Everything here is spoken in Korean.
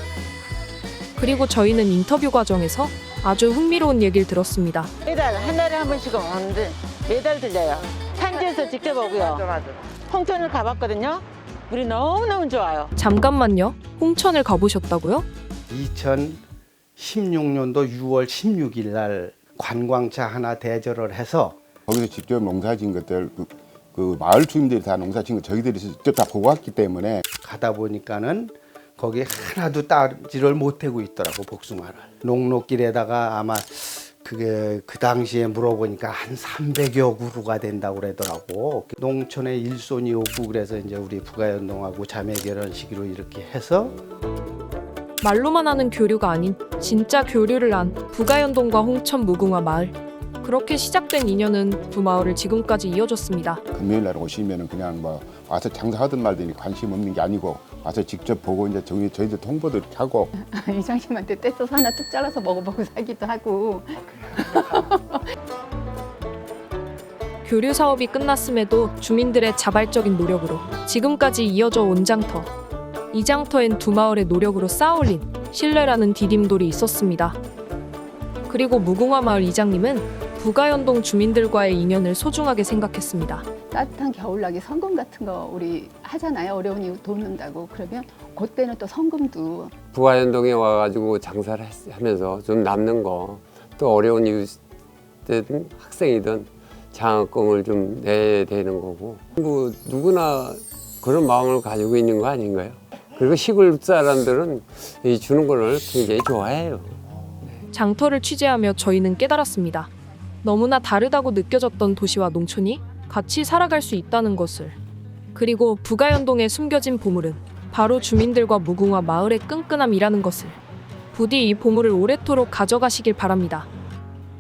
그리고 저희는 인터뷰 과정에서 아주 흥미로운 얘기를 들었습니다. 매달 한 달에 한 번씩은 오는데 매달 들려요. 산지에서 직접 오고요. 홍천을 가봤거든요. 우리 너무너무 좋아요. 잠깐만요. 홍천을 가보셨다고요? 2016년도 6월 16일 날 관광차 하나 대절을 해서 거기서 직접 농사 지은 것들 그, 그 마을 주민들이 다 농사 지은 거 저희들이 직접 다 보고 왔기 때문에. 가다 보니까는 거기 하나도 따지를 못하고 있더라고 복숭아를. 농로길에다가 아마 그게 그 당시에 물어보니까 한 300여 그루가 된다고 그러더라고. 농촌의 일손이 오고 그래서 이제 우리 부가연동하고 자매 결혼식으로 이렇게 해서. 말로만 하는 교류가 아닌 진짜 교류를 한 부가연동과 홍천 무궁화 마을. 그렇게 시작된 인연은 두 마을을 지금까지 이어줬습니다. 금요일 날 오시면은 그냥 뭐 와서 장사하든 말든이 관심 없는 게 아니고 와서 직접 보고 이제 저희 저희들 홍보도 이렇게 하고 이장님한테 떼써서 하나 뚝 잘라서 먹어보고 사기도 하고 교류 사업이 끝났음에도 주민들의 자발적인 노력으로 지금까지 이어져 온 장터. 이 장터엔 두 마을의 노력으로 쌓아올린 신뢰라는 디딤돌이 있었습니다. 그리고 무궁화 마을 이장님은 부가연동 주민들과의 인연을 소중하게 생각했습니다. 따뜻한 겨울나기 성금 같은 거 우리 하잖아요. 어려운 이웃 돕는다고 그러면 그때는 또 성금도 부하연동에 와가지고 장사를 했- 하면서 좀 남는 거 또 어려운 이웃든 학생이든 장학금을 좀 내야 되는 거고 뭐 누구나 그런 마음을 가지고 있는 거 아닌가요? 그리고 시골 사람들은 이 주는 거를 굉장히 좋아해요. 장터를 취재하며 저희는 깨달았습니다. 너무나 다르다고 느껴졌던 도시와 농촌이 같이 살아갈 수 있다는 것을. 그리고 부가연동에 숨겨진 보물은 바로 주민들과 무궁화 마을의 끈끈함이라는 것을. 부디 이 보물을 오래도록 가져가시길 바랍니다.